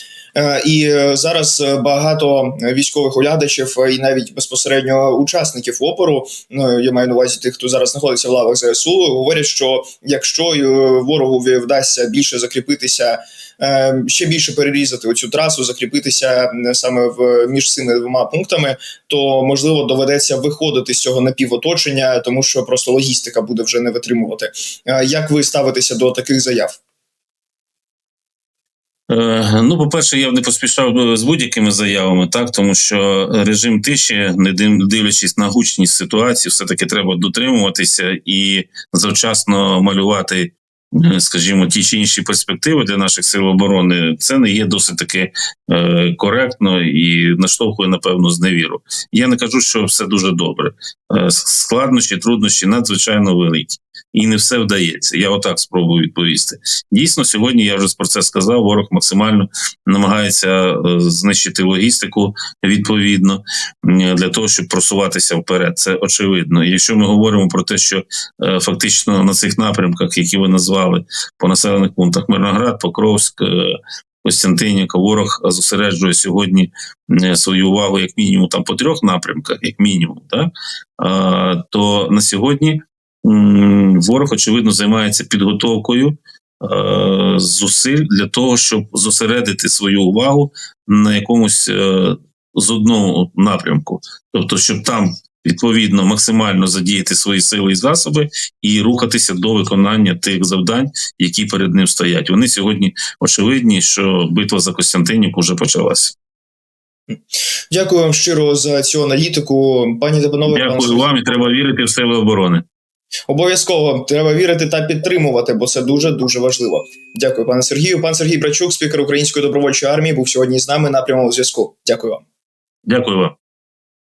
Е, І е, зараз е, багато військових оглядачів і навіть безпосередньо учасників опору, ну я маю на увазі тих, хто зараз знаходиться в лавах ЗСУ, говорять, що якщо ворогу вдасться більше закріпитися, ще більше перерізати оцю трасу, закріпитися саме в між цими двома пунктами, то можливо доведеться виходити з цього напівоточення, тому що просто логістика буде вже не витримувати. Як ви ставитеся до таких заяв? Е, Ну, по-перше, я б не поспішав з будь-якими заявами, так тому що режим тиші, не див- дивлячись на гучність ситуації, все таки треба дотримуватися і завчасно малювати, е, скажімо, ті чи інші перспективи для наших сил оборони. Це не є досить таки е, коректно і наштовхує напевно зневіру. Я не кажу, що все дуже добре. Е, складнощі, труднощі надзвичайно великі. І не все вдається. Я отак спробую відповісти. Дійсно, сьогодні я вже про це сказав. Ворог максимально намагається е, знищити логістику відповідно для того, щоб просуватися вперед. Це очевидно. І Якщо ми говоримо про те, що е, фактично на цих напрямках, які ви назвали по населених пунктах Мирноград, Покровськ. е, Костянтинівка, ворог зосереджує сьогодні свою увагу як мінімум там по трьох напрямках, як мінімум, так? А, то на сьогодні ворог очевидно займається підготовкою е, зусиль для того, щоб зосередити свою увагу на якомусь е, з одного напрямку, тобто, щоб там відповідно максимально задіяти свої сили і засоби і рухатися до виконання тих завдань, які перед ним стоять. Вони сьогодні очевидні, що битва за Костянтинівку вже почалася. Дякую вам щиро за цю аналітику, пані пане Дякую Сергію. вам і треба вірити в сили оборони. Обов'язково треба вірити та підтримувати, бо це дуже дуже важливо. Дякую, пане Сергію. Пан Сергій Брачук, спікер Української добровольчої армії, був сьогодні з нами на прямому зв'язку. Дякую вам. Дякую вам.